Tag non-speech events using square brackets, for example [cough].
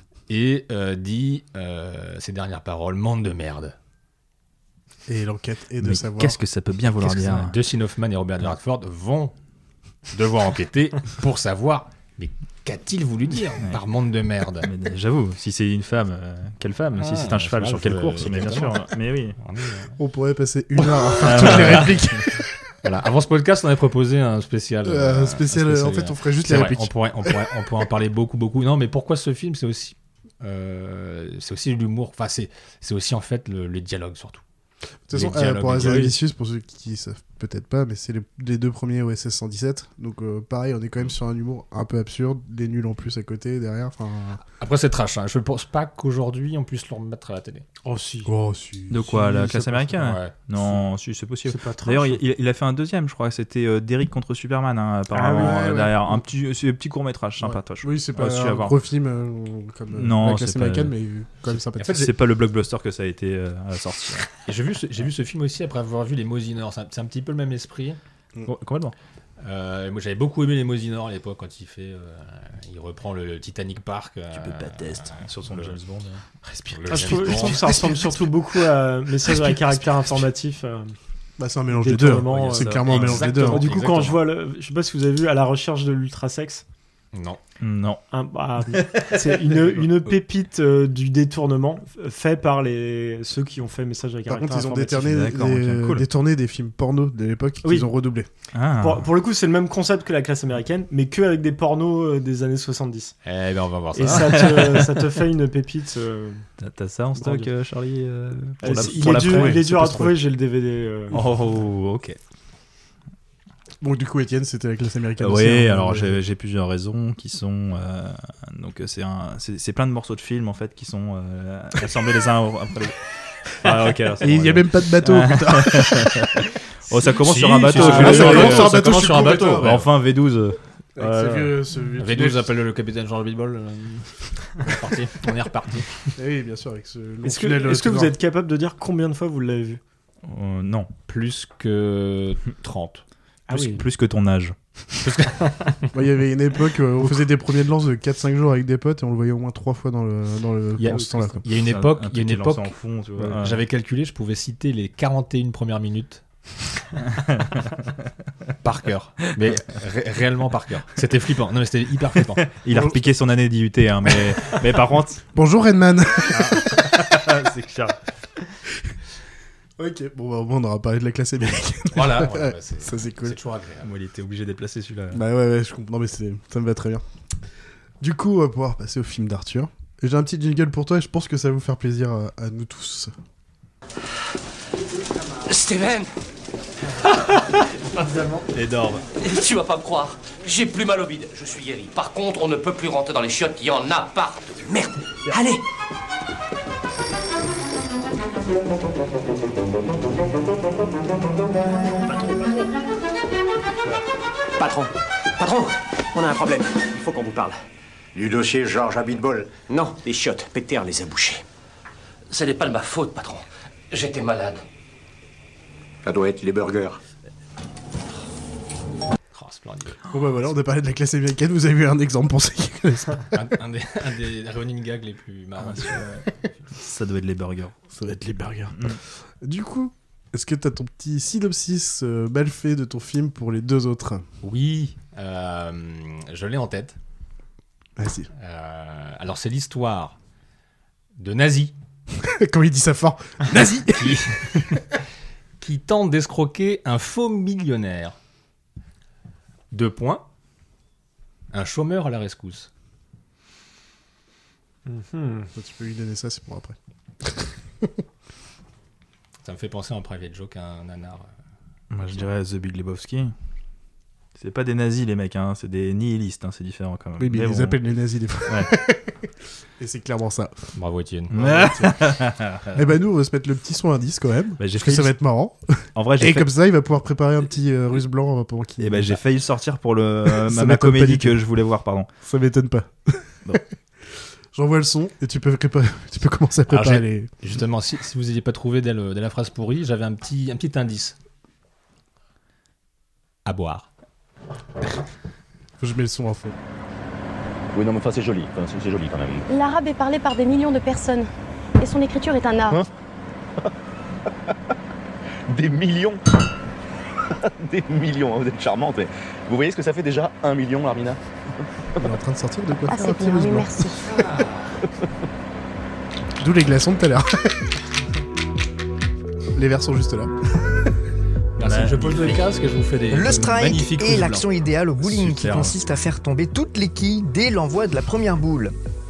et euh, dit euh, ses dernières paroles Monde de merde. Et l'enquête est de Mais savoir. Qu'est-ce que ça peut bien vouloir Qu'est-ce que dire ça- Dustin Hoffman et Robert Redford vont devoir enquêter pour savoir mais qu'a-t-il voulu dire par monde de merde Mais, euh, J'avoue, si c'est une femme, euh, quelle femme Ah, Si c'est un cheval, cheval, sur quelle euh, course Mais bien sûr, hein. mais oui. On est, euh, On pourrait passer une heure à faire Ah, toutes les voilà. répliques. Voilà. Avant ce podcast, on avait proposé un Ah, spécial. Euh, euh, spécial, un en spécial, fait, on ferait juste C'est les vrai, répliques. on, pourrait, on, pourrait, on pourrait en parler beaucoup, beaucoup. Non, mais pourquoi ce film C'est aussi, euh, c'est aussi de l'humour. Enfin, c'est, c'est aussi en fait le, les dialogues surtout. De toute Les façon, euh, dialogues, pour les Hazard dialogues. Vicious, pour ceux qui savent peut-être pas, mais c'est les, les deux premiers OSS 117. Donc, euh, pareil, on est quand même sur un humour un peu absurde, des nuls en plus à côté, derrière. Enfin. Après, c'est trash. hein. Je ne pense pas qu'aujourd'hui on puisse le remettre à la télé. Oh, si. Oh, si. De quoi si, La ça classe passe. américaine hein, Ouais. Non, si, c'est possible. C'est pas trash. D'ailleurs, il, il- il a fait un deuxième, je crois. C'était euh, Derrick contre Superman, hein, apparemment. Ah ouais, euh, ouais. derrière, un petit, c'est un petit court métrage sympa, Ouais. toi. je- Oui, c'est pas Ouais, si, à un voir. gros film euh, comme euh, Non, la classe c'est pas- américaine, mais euh, quand même sympathique. En fait, c'est pas le blockbuster que ça a été euh, à la sortie. hein. Et j'ai vu, ce, j'ai vu ce film aussi après avoir vu Les Mosinors. C'est un, c'est un petit peu le même esprit. Com- Complètement. Euh, moi, j'avais beaucoup aimé Les Mosinors à l'époque quand il fait, euh, il reprend le, Titanic Park. tu peux pas tester sur son James Bond. hein. Respire. Ah, je, trouve, je trouve que ça ressemble surtout beaucoup à Message à caractère informatif. euh. Bah, c'est un mélange des deux. Détournement, hein. euh, C'est clairement un mélange des deux. exactement. hein. Du coup, Exactement. quand je vois, le, je sais pas si vous avez vu, à la recherche de l'ultrasexe, Non. Non. un- bah, c'est une, une pépite euh, du détournement f- fait par les ceux qui ont fait Message à Par caractère contre, ils ont informatif. détourné des, D'accord, ok, cool. détourné des films porno de l'époque Oui. qu'ils ont redoublé. Ah. Pour, pour le coup, c'est le même concept que la classe américaine, mais que avec des pornos euh, des années 70. Eh ben, on va voir ça. Et ça te, ça te fait une pépite. euh, T'as- T'as ça en stock, Dieu. euh, Charlie euh, pour euh, la- c'est- pour il, est la dur, promo il est Ça dur peut à se trouver, j'ai le DVD. euh. Oh, ok. Donc, du coup, Étienne, c'était la classe américaine. aussi, Euh, Oui, hein. alors j'ai j'ai plusieurs raisons qui sont euh, donc euh, c'est un c'est c'est plein de morceaux de films en fait qui sont euh, assemblés les uns au- après les ah, ok, alors c'est Et il bon, n'y a je- même pas de bateau. putain. oh, ça commence Si, sur un si, bateau. si, je suis ah, ça désolé, commence sur un ça bateau, commence je sur suis un bateau. complètement- Bah, enfin V12. Avec ce vieux- ce vieux V12 appelle le capitaine Georges Bidbol. euh, c'est [laughs] parti. On est reparti. Eh Oui, bien sûr, avec ce long Est-ce que, tunnel, euh, est-ce que tout vous noir. êtes capable de dire combien de fois vous l'avez vu Euh, non, Plus que 30. Ah plus, plus que ton âge. Moi, Il y avait une époque, euh, on faisait des premiers de lance de 4-5 jours avec des potes et on le voyait au moins 3 fois dans le dans le Il y a- dans ce [laughs] temps-là. quoi. Il y a une C'est un- époque, un il y a une truc qui est lancé époque en fond, tu vois. euh, Ouais. j'avais calculé, je pouvais citer les 41 [laughs] premières minutes par cœur. Mais ré- réellement par cœur. C'était flippant. Non, mais c'était hyper [laughs] flippant. il a repiqué son année d'IUT hein, [laughs] mais mais par contre Bonjour [laughs] Redman. Ah, c'est clair. ok, bon bah au moins on aura parlé de la classe [laughs] américaine. Voilà. voilà, bah, c'est Ça c'est cool. c'est toujours agréable. Moi, il était obligé de déplacer celui-là. Bah ouais, ouais, je comprends. Non, mais c'est- ça me va très bien. Du coup, on va pouvoir passer au film d'Arthur. Et J'ai un petit jingle pour toi et je pense que ça va vous faire plaisir à, à nous tous. Steven, Énorme. tu vas pas me croire. J'ai plus mal au bide. Je suis guéri. Par contre, on ne peut plus rentrer dans les chiottes. Il y en a partout. Merde. Allez. Patron. Patron, on a un problème. Il faut qu'on vous parle. Du dossier Georges Abitbol. Non, les chiottes. Peter les a bouchées. Ce n'est pas de ma faute, patron. J'étais malade. Ça doit être les burgers. Oh, splendide. Bon bah voilà, on a parlé de la classe américaine. Vous avez eu un exemple pour ceux qui connaissent pas. Un, un des, un des running gags les plus marrants. Ah, Ça doit être les burgers. Ça va être les burgers. Du coup, est-ce que t'as ton petit synopsis euh, mal fait de ton film pour les deux autres Oui, euh, je l'ai en tête. Vas-y. [laughs] Euh, alors, c'est l'histoire de nazis Quand il dit ça fort. [laughs] qui, qui tente d'escroquer un faux millionnaire. Deux points. Un chômeur à la rescousse. Hmm. Toi, tu peux lui donner ça, c'est pour après. Ça me fait penser en private joke à un nanar. Moi, je dirais The Big Lebowski. C'est pas des nazis, les mecs, hein, c'est des nihilistes, hein, c'est différent quand même. Oui, mais, ils bon. les appellent les nazis des fois. Ouais. [laughs] Et c'est clairement [laughs] ça. Bravo Étienne. Ah [laughs] Ouais. Eh ben nous, on va se mettre le petit son indice quand même. Bah, j'ai parce que failli- ça va être marrant. En vrai, Et j'ai fait- comme ça, il va pouvoir préparer un petit euh, russe blanc euh, pour qu'il. eh ben, j'ai failli le sortir pour le, [laughs] Ça ma, ma m'étonne pas comédie du tout. que je voulais voir, pardon. Ça m'étonne pas. Bon. [laughs] J'envoie le son et tu peux, prépa- tu peux commencer à Alors, préparer les. Justement, si, si vous n'ayez pas trouvé dès, le- dès la phrase pourrie, j'avais un petit, un petit indice. À boire. Faut que je mets le son en fond. Oui, non, mais enfin, c'est joli, enfin, c'est- c'est joli quand même. L'arabe est parlé par des millions de personnes. Et son écriture est un art. Des millions [laughs] Des millions, hein, vous êtes charmante, mais vous voyez ce que ça fait déjà Un million, Armina Il est en train de sortir de quoi ah, faire un c'est petit bien, russe oui, blanc. merci. D'où les glaçons de tout à l'heure. [laughs] les vers sont juste là. Merci. Bah, je pose le casque et je vous fais des. Le des strike magnifiques est rouges l'action blancs. idéale au bowling Super. qui consiste à faire tomber toutes les quilles dès l'envoi de la première boule.